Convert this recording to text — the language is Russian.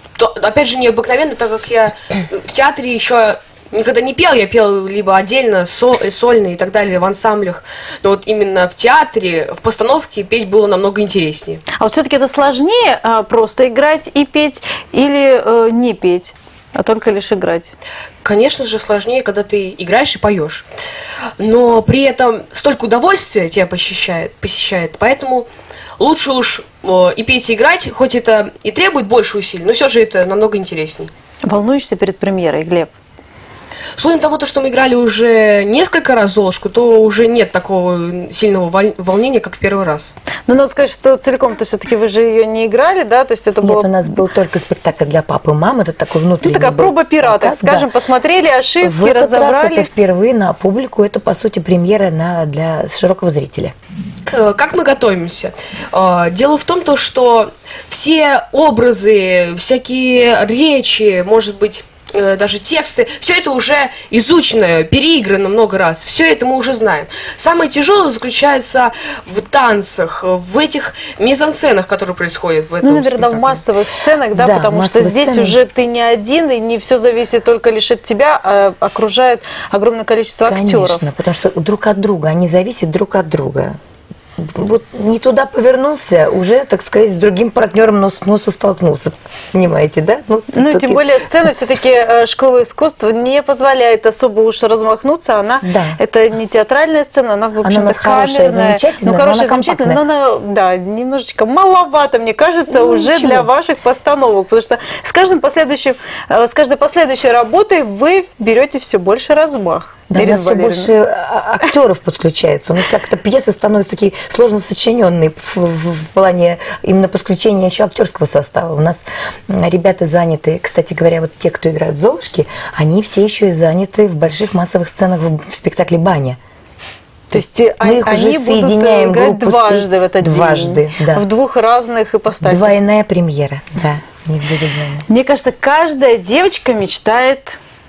то- опять же, необыкновенно, так как я в театре еще никогда не пел, я пел либо отдельно, со- сольно и так далее, в ансамблях. Но вот именно в театре, в постановке петь было намного интереснее. А вот все-таки это сложнее а, просто играть и петь или э, не петь, а только лишь играть? Конечно же, сложнее, когда ты играешь и поешь. Но при этом столько удовольствия тебя посещает, посещает поэтому лучше уж э, и петь, и играть, хоть это и требует больше усилий, но все же это намного интереснее. Волнуешься перед премьерой, Глеб? С учетом того, то, что мы играли уже несколько раз Золушку, то уже нет такого сильного волнения, как в первый раз. Ну, надо сказать, что целиком-то все-таки вы же ее не играли, да? То есть это Нет, было... у нас был только спектакль для папы и мамы, это такой Ну, внутренний такая был проба пера, так показ, да. скажем, посмотрели ошибки, В этот раз разобрали. это впервые на публику, это, по сути, премьера на, для широкого зрителя. Э, Как мы готовимся? Э, Дело в том, то, что все образы, всякие речи, может быть, даже тексты, все это уже изучено, переиграно много раз, все это мы уже знаем. Самое тяжелое заключается в танцах, в этих мизансценах, которые происходят в этом Ну, наверное, в спектакле. массовых сценах, да, Да, потому что здесь сцены. уже ты не один, и не все зависит только лишь от тебя, а окружает огромное количество актеров. Конечно, потому что друг от друга, они зависят друг от друга. Вот не туда повернулся, уже, так сказать, с другим партнером нос к носу столкнулся. Понимаете, да? Ну, тут тем и- более сцена все-таки школа искусств не позволяет особо уж размахнуться. Она Да. это не театральная сцена, она, в общем-то, хорошая, камерная. замечательная, ну, хорошая, замечательная, но она, да, немножечко маловато, мне кажется, Ну, уже ничего. для ваших постановок. Потому что с каждым последующим, э, с каждой последующей работой вы берете все больше размах. Да, у Ирина нас все Валерьевна. больше а- актеров подключается. У нас как-то пьесы становятся такие сложно сочиненные в, в- в плане именно подключения еще актерского состава. У нас ребята заняты, кстати говоря, вот те, кто играют Золушки, они все еще и заняты в больших массовых сценах в, в сппектакле «Баня». То есть э, Мы их они уже будут соединяем играть группу с- дважды в этот дважды, день. да. В двух разных ипостасях. Двойная премьера, да, у них будет двойная. Мне кажется, каждая девочка мечтает